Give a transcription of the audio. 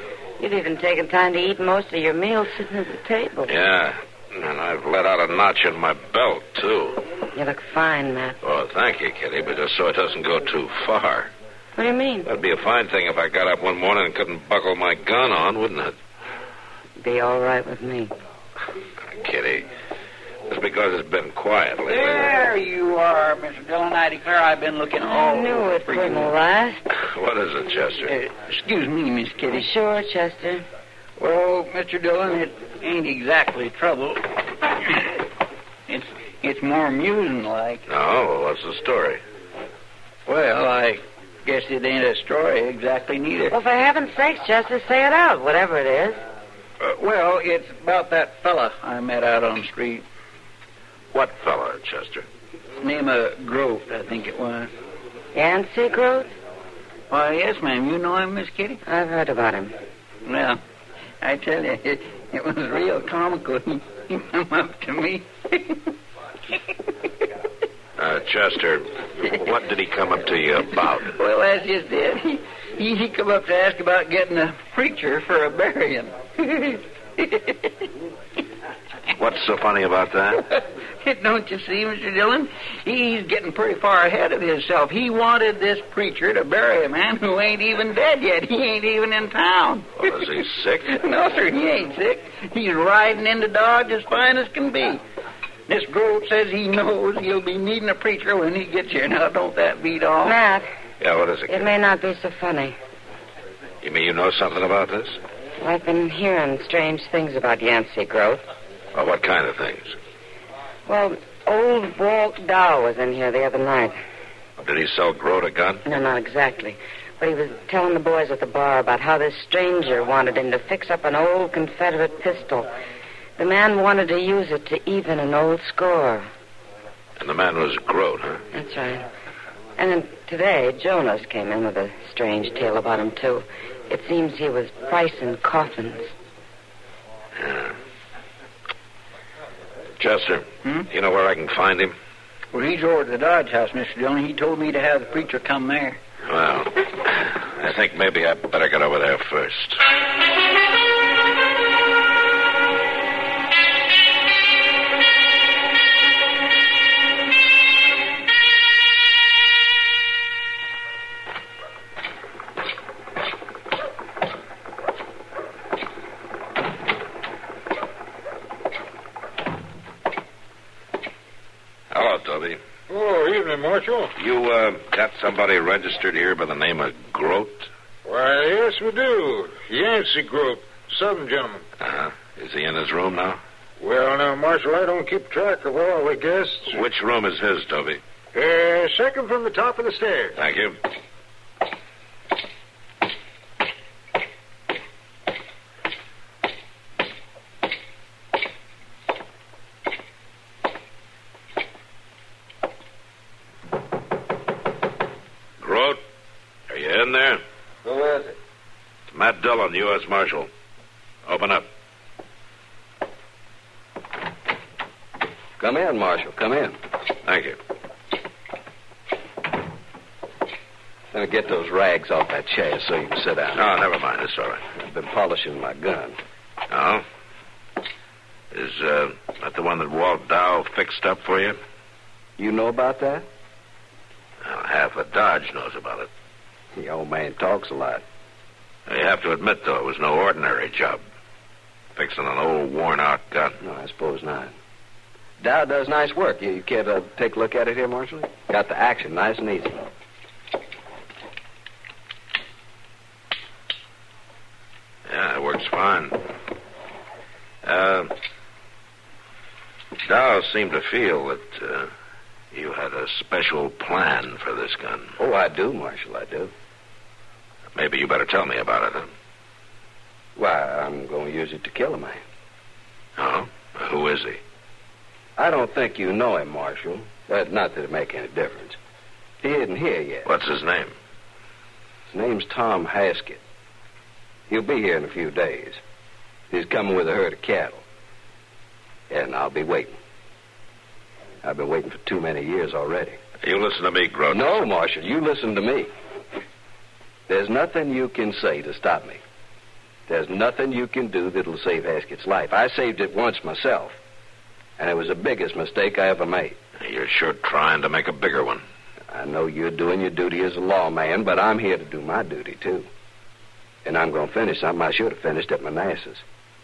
You've even taken time to eat most of your meals sitting at the table. Yeah, and I've let out a notch in my belt, too. You look fine, Matt. Oh, thank you, Kitty, but just so it doesn't go too far. What do you mean? That'd be a fine thing if I got up one morning and couldn't buckle my gun on, wouldn't it? Be all right with me. Kitty, it's because it's been quiet lately. There you are, Mr. Dillon. I declare I've been looking Oh, all I knew it for you. wouldn't last. What is it, Chester? Uh, excuse me, Miss Kitty. Sure, Chester. Well, Mr. Dillon, it ain't exactly trouble. it's it's more amusing like. No, what's the story? Well, I guess it ain't a story exactly neither. Well, for heaven's sake, Chester, say it out, whatever it is. Uh, well, it's about that fella I met out on the street. What fella, Chester? Name of Grote, I think it was. Yancey Grote? Why, yes, ma'am. You know him, Miss Kitty? I've heard about him. Well, I tell you, it, it was real comical. He, he come up to me. Uh, Chester, what did he come up to you about? Well, that's just it. He, he, he come up to ask about getting a preacher for a burying. What's so funny about that? Don't you see, Mr. Dillon? He's getting pretty far ahead of himself. He wanted this preacher to bury a man who ain't even dead yet. He ain't even in town. Well, is he sick? No, sir, he ain't sick. He's riding into Dodge as fine as can be. This Grove says he knows he'll be needing a preacher when he gets here. Now, don't that beat all? Matt, Yeah, what is it? it Kitty? may not be so funny. You mean you know something about this? I've been hearing strange things about Yancey Grote. Well, what kind of things? Well, old Walt Dow was in here the other night. Did he sell Grote a gun? No, not exactly. But he was telling the boys at the bar about how this stranger wanted him to fix up an old Confederate pistol. The man wanted to use it to even an old score. And the man was Grote, huh? That's right. And then today, Jonas came in with a strange tale about him, too. It seems he was pricing coffins. Yeah. Chester, Hmm? you know where I can find him? Well, he's over at the Dodge house, Mr. Dillon. He told me to have the preacher come there. Well, I think maybe I better get over there first. Hello, Toby. Oh, evening, Marshal. You uh, got somebody registered here by the name of Grote? Why, yes, we do. Yancey Group, Southern gentleman. Uh-huh. Is he in his room now? Well, now, Marshal, I don't keep track of all the guests. Which room is his, Toby? Uh, second from the top of the stairs. Thank you. Grote, are you in there? Who is it? It's Matt Dillon, U.S. Marshal. Open up. Come in, Marshal. Come in. Thank you. Gonna get those rags off that chair so you can sit down. No, never mind. It's all right. I've been polishing my gun. No? Is uh, that the one that Walt Dow fixed up for you? You know about that? Well, half a Dodge knows about it. The old man talks a lot. You have to admit, though, it was no ordinary job. Fixing an old, worn-out gun. No, I suppose not. Dow does nice work. You, you care to take a look at it here, Marshal? Got the action nice and easy. Yeah, it works fine. Uh, Dow seemed to feel that uh, you had a special plan for this gun. Oh, I do, Marshal, I do. Maybe you better tell me about it, huh? Why, I'm going to use it to kill a man. Oh? Who is he? I don't think you know him, Marshal. Uh, not that it make any difference. He isn't here yet. What's his name? His name's Tom Haskett. He'll be here in a few days. He's coming with a herd of cattle. And I'll be waiting. I've been waiting for too many years already. You listen to me, Groton. No, Marshal, you listen to me. There's nothing you can say to stop me. There's nothing you can do that'll save Haskett's life. I saved it once myself, and it was the biggest mistake I ever made. You're sure trying to make a bigger one. I know you're doing your duty as a lawman, but I'm here to do my duty, too. And I'm going to finish something I should have finished at Manassas.